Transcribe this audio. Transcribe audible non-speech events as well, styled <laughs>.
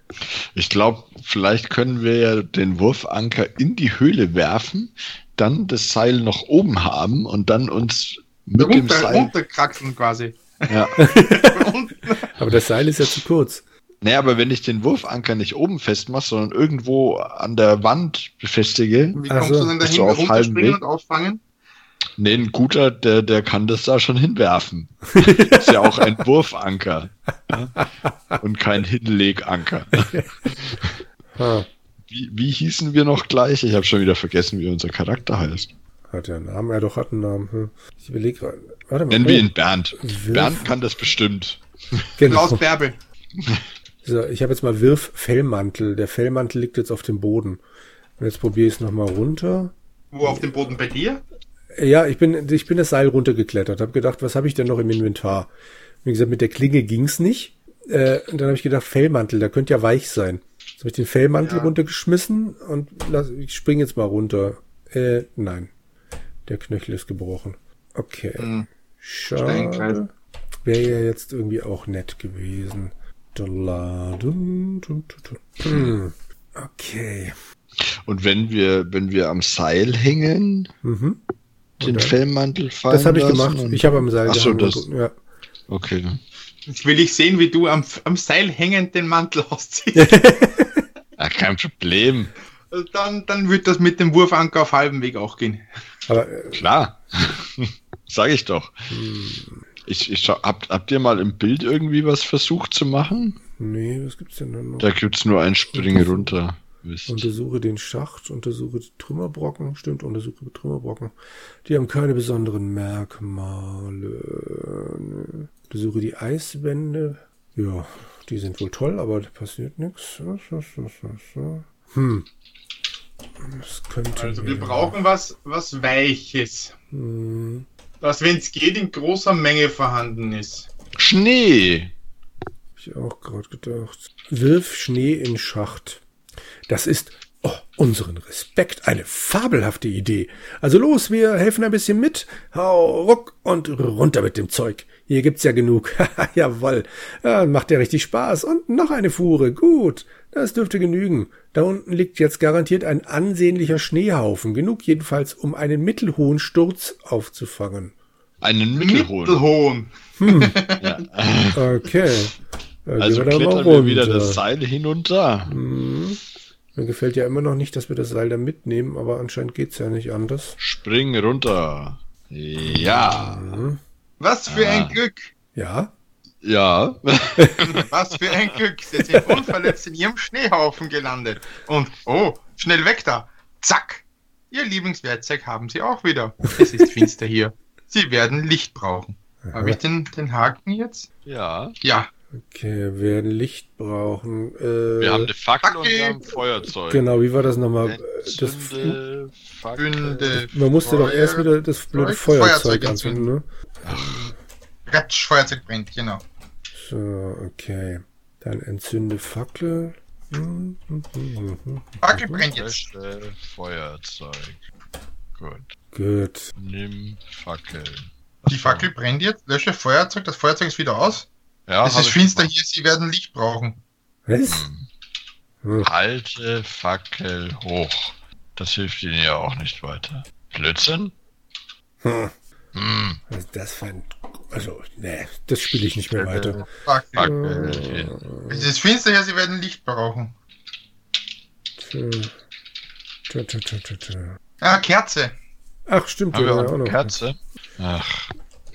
Ich glaube, vielleicht können wir ja den Wurfanker in die Höhle werfen, dann das Seil noch oben haben und dann uns mit dem Runter, Seil. runterkraxeln quasi. <laughs> Ja. Aber das Seil ist ja zu kurz. Naja, aber wenn ich den Wurfanker nicht oben festmache, sondern irgendwo an der Wand befestige, Wie Ach kommst so. du denn Bist dahin? du auf halbem Runterspringen Weg? und auffangen? nee, ein guter, der, der kann das da <laughs> schon hinwerfen. ist ja auch ein Wurfanker. Ja? Und kein Hinleganker. Ha, Wie, wie hießen wir noch gleich? Ich habe schon wieder vergessen, wie unser Charakter heißt. hat ja einen Namen, ja doch, hat einen Namen. Hm. Ich überlege gerade. Warte mal. oh, Nennen wir ihn Bernd. Wirf- Bernd kann das bestimmt. Genau. Klaus Bärbel. So, ich habe jetzt mal Wirf Fellmantel. Der Fellmantel liegt jetzt auf dem Boden. Und jetzt probiere ich es nochmal runter. Wo auf dem Boden bei dir? Ja, ich bin, ich bin das Seil runtergeklettert, habe gedacht, was habe ich denn noch im Inventar? Wie gesagt, mit der Klinge ging's nicht. Äh, und dann habe ich gedacht, Fellmantel, der könnte ja weich sein. Jetzt habe ich den Fellmantel Ja. runtergeschmissen und lass, ich springe jetzt mal runter. Äh, nein. Der Knöchel ist gebrochen. Okay. Hm. Steinkreis. Schade. Wäre ja jetzt irgendwie auch nett gewesen. Dalla, dun, dun, dun, dun. Hm. Okay. Und wenn wir, wenn wir am Seil hängen, Mhm. den Fellmantel fallen Das habe ich lassen gemacht. und- Ich habe am Seil Ach so, gehangen. das. Ja. Okay. ne? Jetzt will ich sehen, wie du am, am Seil hängend den Mantel <laughs> ausziehst. Ja, kein Problem. Also dann, dann wird das mit dem Wurfanker auf halbem Weg auch gehen. Aber äh, Klar. <laughs> Sag ich doch. Ich, ich schau, habt, habt ihr mal im Bild irgendwie was versucht zu machen? nee, was gibt's denn dann noch? Da gibt's nur ein Springen runter. Mist. Untersuche den Schacht, untersuche die Trümmerbrocken. Stimmt, untersuche die Trümmerbrocken. Die haben keine besonderen Merkmale. Nö. Untersuche die Eiswände. Ja, die sind wohl toll, aber da passiert nichts. So, so, so, so, so. Hm. Das könnte. Also wir ja- brauchen was, was Weiches. Hm. Was, wenn es geht, in großer Menge vorhanden ist. Schnee! Hab ich auch gerade gedacht. Wirf Schnee in Schacht. Das ist oh, unseren Respekt. Eine fabelhafte Idee. Also los, wir helfen ein bisschen mit. Hau ruck und runter mit dem Zeug. Hier gibt's ja genug. <laughs> Haha, Jawoll. Ja, macht ja richtig Spaß. Und noch eine Fuhre. Gut. Das dürfte genügen. Da unten liegt jetzt garantiert ein ansehnlicher Schneehaufen. Genug jedenfalls, um einen mittelhohen Sturz aufzufangen. Einen Mittelhohn. Mittelhohn. Okay. Da gehen Also wir da mal klettern wir wieder runter. das Seil hinunter. Mhm. Mir gefällt ja immer noch nicht, dass wir das Seil da mitnehmen, aber anscheinend geht's ja nicht anders. Spring runter. Ja. Was für ein Glück. Mhm. Ja, Ja. Was für ein Glück. Sie sind unverletzt in ihrem Schneehaufen gelandet. Und, oh, schnell weg da. Zack. Ihr Lieblingswerkzeug haben sie auch wieder. Es ist finster hier. Sie werden Licht brauchen. Habe ich den, den Haken jetzt? Ja. Ja. okay, wir werden Licht brauchen. Äh, Wir haben eine Fackel und wir Fackel. haben ein Feuerzeug. genau, wie war das nochmal? Äh, Das, Zünde, Fackel. Bünde. man musste doch erst Feuer- wieder das blöde Zeug- Feuerzeug Feuerzeug anzünden, ne? Ratsch, Feuerzeug brennt, genau. So, okay. Dann entzünde Fackel. Hm, hm, hm, hm, hm. Fackel brennt jetzt. Feste Feuerzeug. Gut. Gut. Nimm Fackel. Die Fackel brennt jetzt. Lösche Feuerzeug. Das Feuerzeug ist wieder aus. Ja, es hab ist ich finster gemacht. hier. Sie werden Licht brauchen. Was? Halte Fackel hoch. Das hilft Ihnen ja auch nicht weiter. Blödsinn? Hm. Also das fand. Also, nee, das spiele ich nicht mehr weiter. Fuck. Fuck. Es ist finster, ja, sie werden Licht brauchen. Tja. Tja, tja, tja, tja, tja. Ah, Kerze. Ach, stimmt, Haben ja, wir auch auch eine noch. Kerze? Ach,